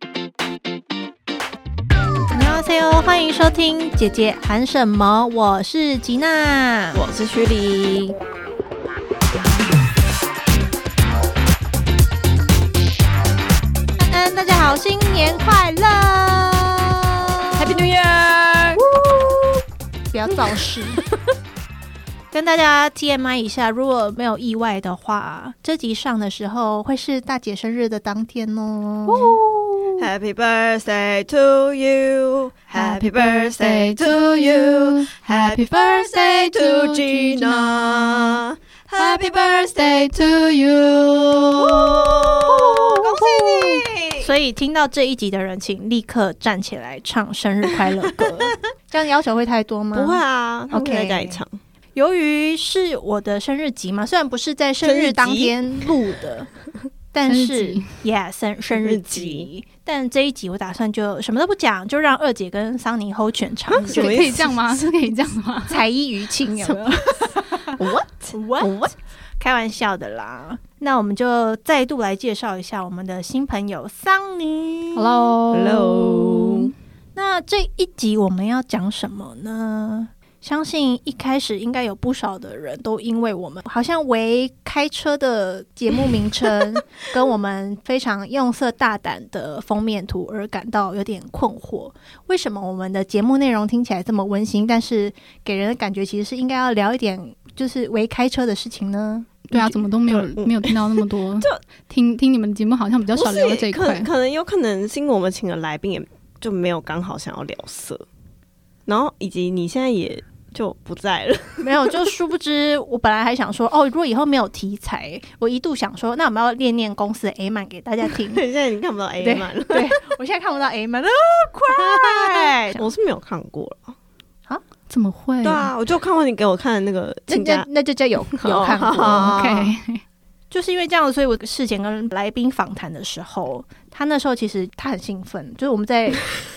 你好，C.O. 欢迎收听《姐姐喊什么》，我是吉娜。我是曲黎。安安，嗯大家好，新年快乐 Happy New Year！不要造势。 跟大家 TMI 一下，如果没有意外的话，这集上的时候会是大姐生日的当天哦。 Happy birthday to you, Happy birthday to you, Happy birthday to Gina, Happy birthday to you。恭喜你！所以听到这一集的人，请立刻站起来唱生日快乐 歌。这样要求会太多哦吗？不会啊 OK 再加一场。由于是我的生日集嘛，虽然不是在生日当天录的， 但生日是集 yeah 生生日集，但这一集我打算就什么都不讲，就让二姐跟桑尼 hold 全 场，是什可么以意可以思这样 吗？是可以这样吗？才艺于庆有没有 What？ ？What？开玩笑的啦。那我们就再度来介绍一下我们的新朋友桑尼。 Hello Hello 那这一集我们要讲什么呢？相信一开始应该有不少的人都因为我们好像为开车的节目名 称跟我们非常用色大胆的封面图而感到有点困惑。为什么我们的节目内容听起来这么温馨，但是给人的感觉其实是应该要聊一点就是为开车的事情呢？对啊，怎么都没有嗯没有听到那么多，就听听你们的节目好像比较不少聊到是，这一可块。可能有可能是因为我们请的来宾也就没有刚好想要聊色，然后以及你现在也就不在了。 没有，就殊不知，我本来还想说，哦，如果以后没有题材，我一度想说，那我们要练练公司的 A 曼给大家嗯听。 现在你看不到 A 对 曼了，对我现在看不到 A 曼了，哎快！我是没有看过了。怎么会？对啊，我就看过你给我看的那个那请那假，那就叫 有有看好好过好。 ，OK，就是因为这样，所以我事前跟来宾访谈的时候，他那时候其实他很兴奋，就是我 们在